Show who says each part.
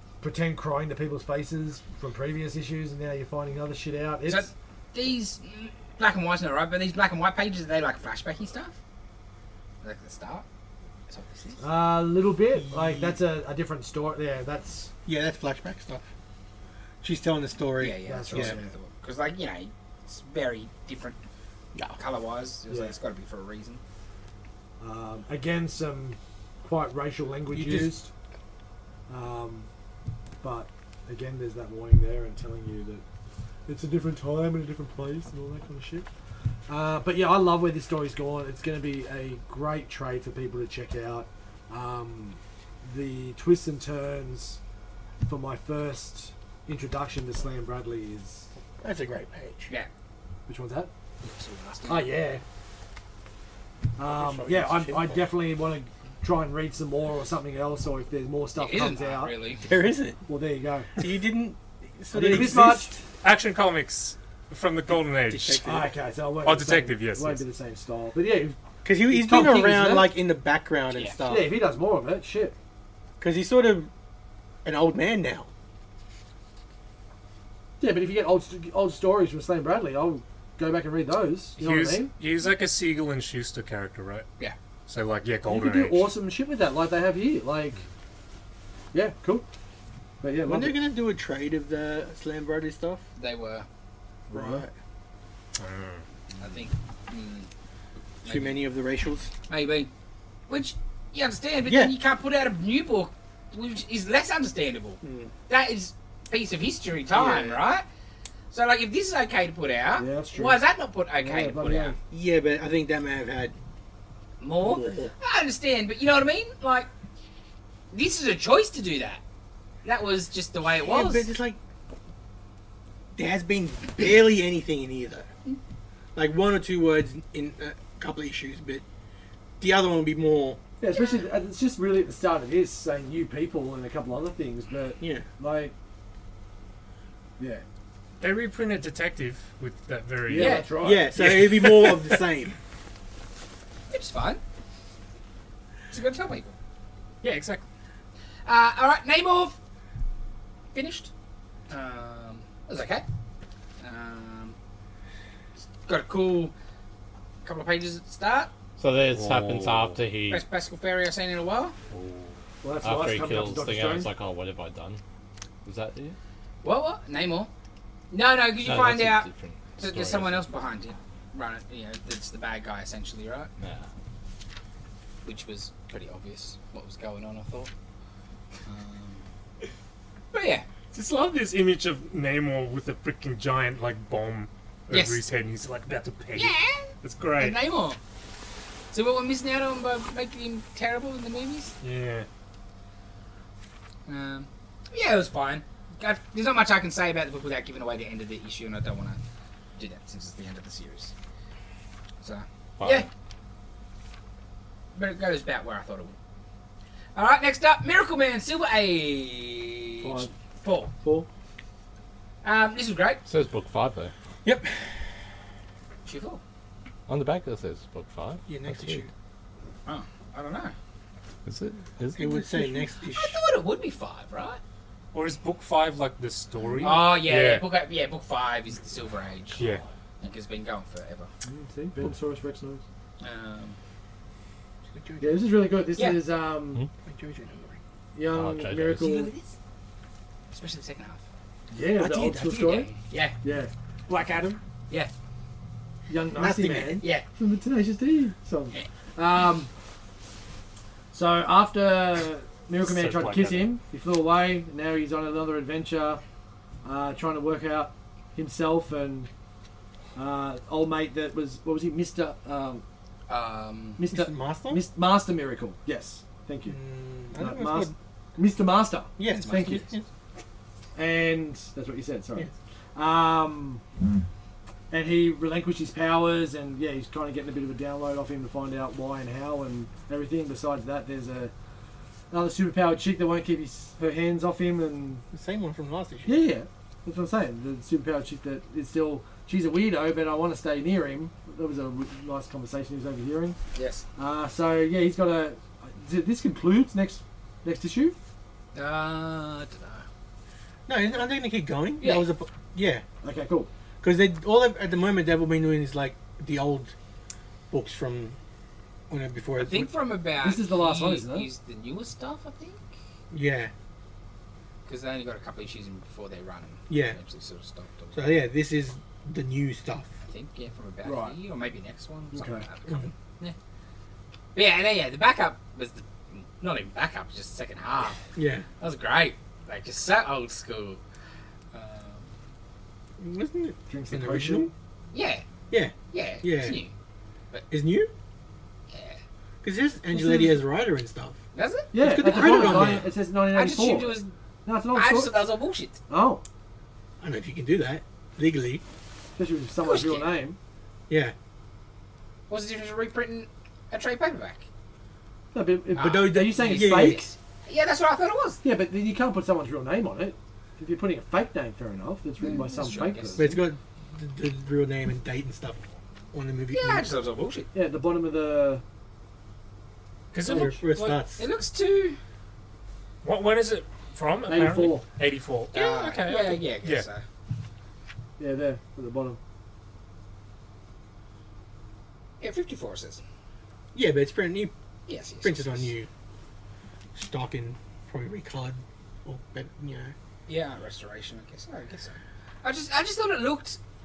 Speaker 1: pretend crying to people's faces from previous issues, and now you're finding other shit out. It's
Speaker 2: So these mm, black and white's not right, but these black and white pages are they like flashbacky stuff? Like the start? That's what this is.
Speaker 1: a little bit like that's a, a different story. Yeah, that's
Speaker 3: yeah, that's flashback stuff. She's telling the story.
Speaker 2: yeah, yeah,
Speaker 1: that's
Speaker 2: that's right.
Speaker 3: right.
Speaker 2: Because like you know, it's very different. Color wise, it was
Speaker 1: Yeah.
Speaker 2: like, it's got to be for a reason.
Speaker 1: Um, again, some quite racial language
Speaker 3: You just-
Speaker 1: used. Um, but again, there's that warning there and telling you that it's a different time and a different place and all that kind of shit. Uh, but yeah, I love where this story's gone. It's going to be a great trade for people to check out. Um, the twists and turns for my first introduction to Slam Bradley is.
Speaker 3: That's a great page.
Speaker 2: Yeah.
Speaker 1: Which one's that?
Speaker 2: It's all nasty.
Speaker 1: Oh yeah. Um, yeah, I, I definitely want to try and read some more or something else, or if there's more stuff
Speaker 2: It isn't
Speaker 1: comes
Speaker 2: that,
Speaker 1: out.
Speaker 2: really.
Speaker 3: There isn't.
Speaker 1: Well, there you go.
Speaker 3: You didn't. So
Speaker 1: didn't
Speaker 3: exist.
Speaker 1: miss
Speaker 4: Action comics from the golden age.
Speaker 3: Detective.
Speaker 1: Ah, okay, so I won't.
Speaker 4: Oh,
Speaker 1: be the
Speaker 4: detective,
Speaker 1: same-
Speaker 4: yes,
Speaker 1: Won't be the same style, but yeah, if,
Speaker 3: Because he, he's
Speaker 1: It's Tom
Speaker 3: been
Speaker 1: King, isn't
Speaker 3: around
Speaker 1: it?
Speaker 3: like in the background and
Speaker 2: Yeah.
Speaker 3: stuff.
Speaker 1: yeah, if he does more of it, shit.
Speaker 3: Because he's sort of an old man now.
Speaker 1: Yeah, but if you get old st- old stories from Stan Bradley, I'll go back and read those. You know
Speaker 4: he
Speaker 1: what I
Speaker 4: was,
Speaker 1: mean?
Speaker 4: he was like a Siegel and Schuster character, right?
Speaker 2: Yeah.
Speaker 4: So like, yeah,
Speaker 1: You
Speaker 4: golden
Speaker 1: could do
Speaker 4: age.
Speaker 1: awesome shit with that, like they have here. Like Yeah, cool. But yeah,
Speaker 3: When
Speaker 1: love
Speaker 3: they're
Speaker 1: it.
Speaker 3: gonna do a trade of the Slam Brothers stuff,
Speaker 2: They were,
Speaker 3: right?
Speaker 2: I think, mm,
Speaker 3: Too many of the racials.
Speaker 2: maybe. Which you understand, but
Speaker 3: Yeah.
Speaker 2: then you can't put out a new book, which is less understandable. That is piece of history time,
Speaker 3: Hmm. Yeah.
Speaker 2: right? So like, if this is okay to put out,
Speaker 1: Yeah, that's true.
Speaker 2: why is that not put okay
Speaker 1: Yeah,
Speaker 2: to put
Speaker 1: bloody
Speaker 2: out?
Speaker 1: hell.
Speaker 3: Yeah, but I think that may have had
Speaker 2: More?
Speaker 3: Yeah.
Speaker 2: I understand, but you know what I mean? Like, this is a choice to do that. That was just the way it
Speaker 3: Yeah,
Speaker 2: was.
Speaker 3: but it's like there has been barely anything in here
Speaker 2: Hmm.
Speaker 3: though. Like one or two words in a couple of issues, but the other one will be more.
Speaker 1: Yeah, especially and it's just really at the start of this saying new people and a couple other things, but
Speaker 3: Yeah,
Speaker 1: like, yeah,
Speaker 4: They reprinted Detective with that very.
Speaker 1: yeah, that's right.
Speaker 3: yeah. So it'll be more of the same.
Speaker 2: Which is fine. So go tell people.
Speaker 4: Yeah, exactly.
Speaker 2: Uh, all right, name of finished. Um, it was okay. Um, it's got a cool couple of pages at the start.
Speaker 5: So this happens
Speaker 6: Oh.
Speaker 5: after he
Speaker 2: Best Pascal Ferry I've seen in a while.
Speaker 1: Well, that's
Speaker 5: after
Speaker 1: nice
Speaker 5: he
Speaker 1: coming up to
Speaker 5: kills
Speaker 1: Doctor
Speaker 5: thing. I
Speaker 1: Strange.
Speaker 5: was like, oh, what have I done? Was that you?
Speaker 2: What? What? Name all? No, no, because you
Speaker 5: No,
Speaker 2: find
Speaker 5: that's a
Speaker 2: out
Speaker 5: different
Speaker 2: that
Speaker 5: story,
Speaker 2: there's someone else
Speaker 5: isn't
Speaker 2: behind you. Right, you know, that's the bad guy essentially, right?
Speaker 5: it? Yeah.
Speaker 2: which was pretty obvious what was going on. I thought. Um, but yeah,
Speaker 4: Just love this image of Namor with a freaking giant like bomb over
Speaker 2: Yes.
Speaker 4: his head, and he's like about to peg
Speaker 2: yeah,
Speaker 4: it. It's great.
Speaker 2: and Namor. So what we're missing out on by making him terrible in the movies?
Speaker 4: yeah.
Speaker 2: Um, yeah, it was fine. I, there's not much I can say about the book without giving away the end of the issue, and I don't want to do that since it's the end of the series. So yeah, but it goes about where I thought it would. All right, next up, Miracle Man Silver Age
Speaker 1: Five.
Speaker 2: Four.
Speaker 3: Four.
Speaker 2: Um, this is great.
Speaker 5: says book five though.
Speaker 3: Yep.
Speaker 2: Issue four.
Speaker 5: On the back it says book five.
Speaker 3: Yeah, next
Speaker 5: That's
Speaker 3: issue.
Speaker 2: Oh, I don't know.
Speaker 5: weird. Is it? Is
Speaker 3: It would say next
Speaker 2: I
Speaker 3: issue.
Speaker 2: thought it would be five, right?
Speaker 4: Or is book five like the story?
Speaker 2: Oh yeah, yeah.
Speaker 4: Yeah.
Speaker 2: Book yeah, book five is the Silver Age.
Speaker 4: yeah.
Speaker 2: I think it's been going forever.
Speaker 1: Mm, See, Brontosaurus Rex noise.
Speaker 2: Um,
Speaker 1: Yeah, this is really good. This
Speaker 2: Yeah.
Speaker 1: is um,
Speaker 5: Oh,
Speaker 1: Young
Speaker 5: JoJo's.
Speaker 2: do you
Speaker 1: Miracle.
Speaker 2: remember this? Especially the second half.
Speaker 1: Yeah,
Speaker 4: Oh,
Speaker 1: the old
Speaker 3: did, eh? I
Speaker 1: school
Speaker 3: did,
Speaker 1: story.
Speaker 2: Yeah,
Speaker 1: Yeah,
Speaker 4: Black Adam.
Speaker 1: Young Nasty
Speaker 3: Nasty
Speaker 1: Man.
Speaker 3: man.
Speaker 2: yeah.
Speaker 1: from the Tenacious D song. Um, so after Miracle Man
Speaker 4: So
Speaker 1: tried to
Speaker 4: black
Speaker 1: kiss
Speaker 4: at it.
Speaker 1: him, he flew away. Now he's on another adventure, uh, trying to work out himself and uh, old mate that was what was he, Mister um,
Speaker 2: Um,
Speaker 1: Mister
Speaker 3: Mr. Master.
Speaker 1: Mis- Master Miracle? Yes, thank you,
Speaker 3: Mm, I
Speaker 1: No,
Speaker 3: don't know if it's
Speaker 1: Mas-
Speaker 3: called-
Speaker 1: Mister Master.
Speaker 3: Yes,
Speaker 2: It's
Speaker 1: Thank
Speaker 3: Master,
Speaker 1: you.
Speaker 3: yes, yes.
Speaker 1: and that's what you said. Sorry. Um, and he relinquished his powers, and yeah, he's kind of getting a bit of a download off him to find out why and how and everything. Besides that, there's a another superpowered chick that won't keep his, her hands off him, and
Speaker 3: The same one from last issue.
Speaker 1: yeah, yeah, that's what I'm saying. The superpowered chick that is still she's a weirdo, but I want to stay near him. That was a w- nice conversation he was overhearing.
Speaker 2: yes.
Speaker 1: Uh, so yeah, he's got a. This concludes next next issue.
Speaker 2: Uh, I don't know.
Speaker 3: No, I'm not gonna keep going.
Speaker 2: Yeah.
Speaker 3: That was a. p- Yeah,
Speaker 1: Okay, cool.
Speaker 3: because they all they've- at the moment they've all been doing is like the old books from you know before.
Speaker 2: I think from about
Speaker 1: This is the last one,
Speaker 2: here
Speaker 1: isn't it?
Speaker 2: Is the newest stuff I think
Speaker 3: Yeah,
Speaker 2: because they only got a couple of issues in before they run. and
Speaker 3: yeah.
Speaker 2: Eventually, sort of stopped. Or,
Speaker 3: So yeah, this is the new stuff.
Speaker 2: I think yeah, from about
Speaker 1: Right.
Speaker 2: here or maybe next one. Something
Speaker 1: Okay.
Speaker 2: like that. Yeah. But yeah, and then, yeah. The backup was the not even backup, just the second half.
Speaker 3: Yeah.
Speaker 2: That was great. Like just so old school. Um,
Speaker 3: Wasn't it
Speaker 1: Drinks
Speaker 3: in
Speaker 1: the
Speaker 3: the
Speaker 1: potion.
Speaker 3: original?
Speaker 2: yeah.
Speaker 3: Yeah.
Speaker 2: Yeah.
Speaker 3: Yeah.
Speaker 2: It's new.
Speaker 3: Is new?
Speaker 2: Yeah.
Speaker 3: Because there's Angeletti as writer and stuff.
Speaker 2: That's it.
Speaker 1: Yeah,
Speaker 3: It's got the
Speaker 1: at
Speaker 3: credit
Speaker 1: bottom,
Speaker 3: on
Speaker 1: nine-
Speaker 3: there.
Speaker 1: It says
Speaker 2: I just
Speaker 1: 1984.
Speaker 2: assumed it was.
Speaker 1: No, it's an old
Speaker 2: I just
Speaker 1: story.
Speaker 2: thought that was all bullshit.
Speaker 1: Oh,
Speaker 3: I don't know if you can do that legally.
Speaker 1: especially with someone's
Speaker 2: Of course
Speaker 1: real
Speaker 2: you can.
Speaker 1: name.
Speaker 3: Yeah.
Speaker 2: What's the difference between reprinting a trade paperback?
Speaker 1: No, but,
Speaker 2: Ah,
Speaker 1: but
Speaker 3: no,
Speaker 1: are
Speaker 3: that-
Speaker 1: you saying it's
Speaker 3: yeah, yeah,
Speaker 1: fake?
Speaker 2: Yeah, that's what I thought it was.
Speaker 1: Yeah, but you can't put someone's real name on it. If you're putting a fake name, fair enough. That's written
Speaker 2: Mm,
Speaker 1: by
Speaker 2: that's
Speaker 1: some
Speaker 2: true, I
Speaker 1: fake
Speaker 2: guess.
Speaker 1: person.
Speaker 3: But it's got the, the real name and date and stuff on the movie.
Speaker 2: Yeah, I just thought it was all bullshit.
Speaker 1: Yeah, at the bottom of the.
Speaker 4: Because it
Speaker 3: where,
Speaker 4: looks.
Speaker 3: where it
Speaker 4: like-
Speaker 3: starts.
Speaker 2: It looks too.
Speaker 4: What, when is it from? apparently?
Speaker 1: 84.
Speaker 4: 84. Yeah,
Speaker 2: uh,
Speaker 4: okay.
Speaker 2: Yeah,
Speaker 4: okay.
Speaker 2: yeah, I guess
Speaker 4: Yeah.
Speaker 2: so.
Speaker 1: Yeah, there, at the bottom.
Speaker 2: Yeah, 54 says.
Speaker 3: yeah, but it's print, you
Speaker 2: Yes, yes.
Speaker 3: printed
Speaker 2: yes,
Speaker 3: on
Speaker 2: yes.
Speaker 3: new stock in probably recolored, or but you know,
Speaker 2: Yeah, restoration. I guess. So, I guess so. I just, I just thought it looked